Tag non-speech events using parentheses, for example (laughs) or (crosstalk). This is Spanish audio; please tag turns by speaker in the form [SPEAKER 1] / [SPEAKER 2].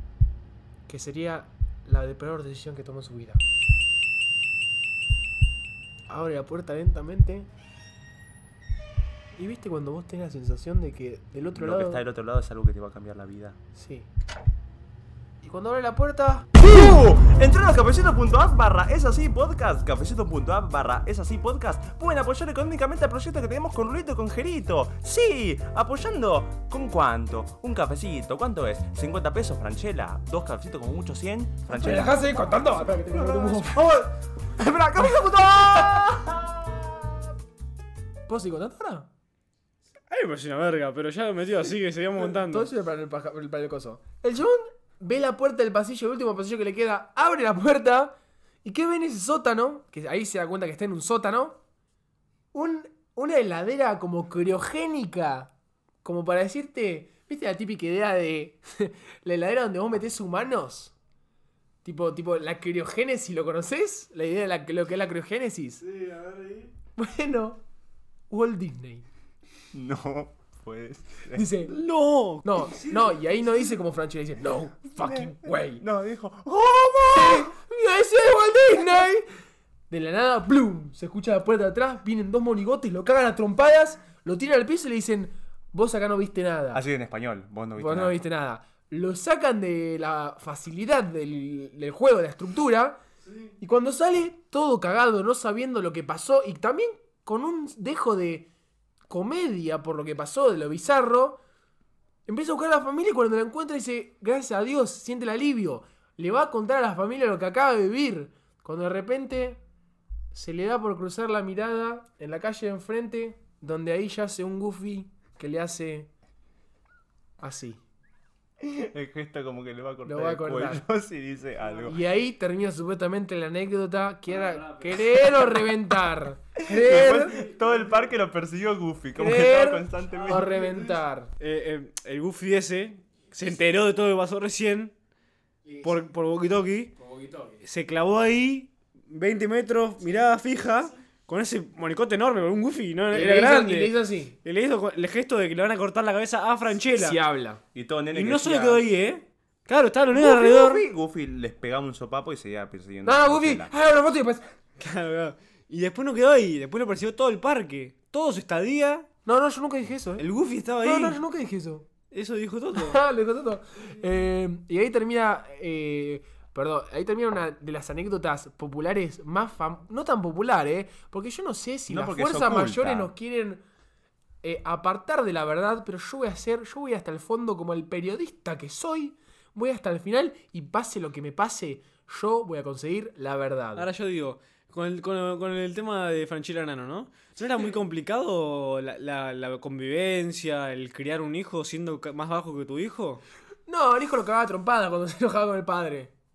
[SPEAKER 1] que sería la de peor decisión que tomó en su vida. Abre la puerta lentamente. Y viste cuando vos tenés la sensación de que del otro
[SPEAKER 2] Lo
[SPEAKER 1] lado.
[SPEAKER 2] que está del otro lado es algo que te va a cambiar la vida.
[SPEAKER 1] Sí. Y cuando abre la puerta,
[SPEAKER 2] Entra a cafecito.app barra es así podcast, cafecito.app barra es así podcast. Pueden apoyar económicamente al proyecto que tenemos con Rulito y con Gerito. Sí, apoyando con cuánto? Un cafecito, ¿cuánto es? 50 pesos, Franchela. Dos cafecitos como mucho 100,
[SPEAKER 1] ¿Me
[SPEAKER 2] (laughs) Franchela.
[SPEAKER 1] dejás seguir contando? Espera, que (laughs) tengo que tomar un moco.
[SPEAKER 2] Espera, (laughs) cafecito.app.
[SPEAKER 1] ¿Puedo seguir contando ahora?
[SPEAKER 3] Ay, pues una verga, pero ya lo metió así que seguíamos montando.
[SPEAKER 1] Todo sirve para el, paja- para el coso. El chabón ve la puerta del pasillo, el último pasillo que le queda, abre la puerta. ¿Y qué ve en ese sótano? Que ahí se da cuenta que está en un sótano. Un, una heladera como criogénica. Como para decirte, ¿viste la típica idea de (laughs) la heladera donde vos metés humanos? Tipo, tipo la criogénesis, ¿lo conocés? La idea de la- lo que es la criogénesis.
[SPEAKER 3] Sí, a ver ahí.
[SPEAKER 1] Bueno, Walt Disney.
[SPEAKER 2] No, pues.
[SPEAKER 1] Dice,
[SPEAKER 3] ¡No!
[SPEAKER 1] No, no, y ahí no dice como Franchi, dice, no, fucking way.
[SPEAKER 2] No, dijo.
[SPEAKER 3] "Oh".
[SPEAKER 1] ¡Cómo! ¡Y ese es Walt Disney! De la nada, ¡plum! Se escucha la puerta de atrás, vienen dos monigotes, lo cagan a trompadas, lo tiran al piso y le dicen, vos acá no viste nada.
[SPEAKER 2] Así en español, vos no viste.
[SPEAKER 1] vos no
[SPEAKER 2] nada.
[SPEAKER 1] viste nada. Lo sacan de la facilidad del, del juego, de la estructura, y cuando sale, todo cagado, no sabiendo lo que pasó, y también con un dejo de comedia por lo que pasó, de lo bizarro, Empieza a buscar a la familia y cuando la encuentra dice, gracias a Dios, siente el alivio. Le va a contar a la familia lo que acaba de vivir. Cuando de repente se le da por cruzar la mirada en la calle de enfrente, donde ahí yace un Goofy que le hace así.
[SPEAKER 2] El gesto como que le va a cortar
[SPEAKER 1] Lo va a
[SPEAKER 2] el
[SPEAKER 1] cortar.
[SPEAKER 2] cuello (laughs) si dice algo.
[SPEAKER 1] Y ahí termina supuestamente la anécdota que era querer o reventar. Querer,
[SPEAKER 2] Después, Pues, todo el parque lo persiguió Goofy, como que
[SPEAKER 1] querer
[SPEAKER 2] estaba
[SPEAKER 1] o
[SPEAKER 2] constantemente.
[SPEAKER 1] reventar.
[SPEAKER 3] Eh, eh, el Goofy ese se enteró de todo lo que pasó recién por, por Walkie Talkie. Se clavó ahí, 20 metros, mirada fija, con ese monicote enorme, con un Goofy, ¿no?
[SPEAKER 1] Y
[SPEAKER 3] Era
[SPEAKER 1] le hizo-
[SPEAKER 3] grande.
[SPEAKER 1] y le hizo así.
[SPEAKER 3] Y le hizo co- el gesto de que le van a cortar la cabeza a Franchella.
[SPEAKER 1] Si habla.
[SPEAKER 2] Y todo nene
[SPEAKER 3] y
[SPEAKER 2] que
[SPEAKER 3] no solo
[SPEAKER 2] decía,
[SPEAKER 3] quedó ahí, ¿eh? Claro, estaban los nenes
[SPEAKER 2] Goofy,
[SPEAKER 3] alrededor.
[SPEAKER 2] Goofy, Goofy les pegaba un sopapo y seguía persiguiendo.
[SPEAKER 1] No,
[SPEAKER 2] a
[SPEAKER 1] no, Goofy, Ah,
[SPEAKER 2] Franchella.
[SPEAKER 1] haga una foto y después...
[SPEAKER 3] Claro, claro. Y después no quedó ahí, después lo persiguió todo el parque. Todo su estadía,
[SPEAKER 1] No, no, yo nunca dije eso, ¿eh?
[SPEAKER 3] el Goofy estaba ahí.
[SPEAKER 1] No, no, yo nunca dije eso.
[SPEAKER 3] Eso dijo
[SPEAKER 1] (laughs)
[SPEAKER 3] Toto.
[SPEAKER 1] Ah, lo dijo Toto. Eh, y ahí termina. eh, perdón, ahí termina una de las anécdotas populares más fam- No tan popular, ¿eh? Porque yo no sé si
[SPEAKER 2] No,
[SPEAKER 1] las
[SPEAKER 2] porque es
[SPEAKER 1] fuerzas
[SPEAKER 2] oculta.
[SPEAKER 1] mayores nos quieren eh, apartar de la verdad, pero yo voy a hacer. Yo voy hasta el fondo como el periodista que soy. Voy hasta el final y pase lo que me pase, yo voy a conseguir la verdad.
[SPEAKER 3] Ahora yo digo, con el, con el, con el tema de Franchella Nano, ¿no? ¿No era muy complicado la, la- la convivencia, el criar un hijo siendo ca- más bajo que tu hijo?
[SPEAKER 1] No, el hijo lo cagaba a trompada cuando (laughs) se enojaba con el padre.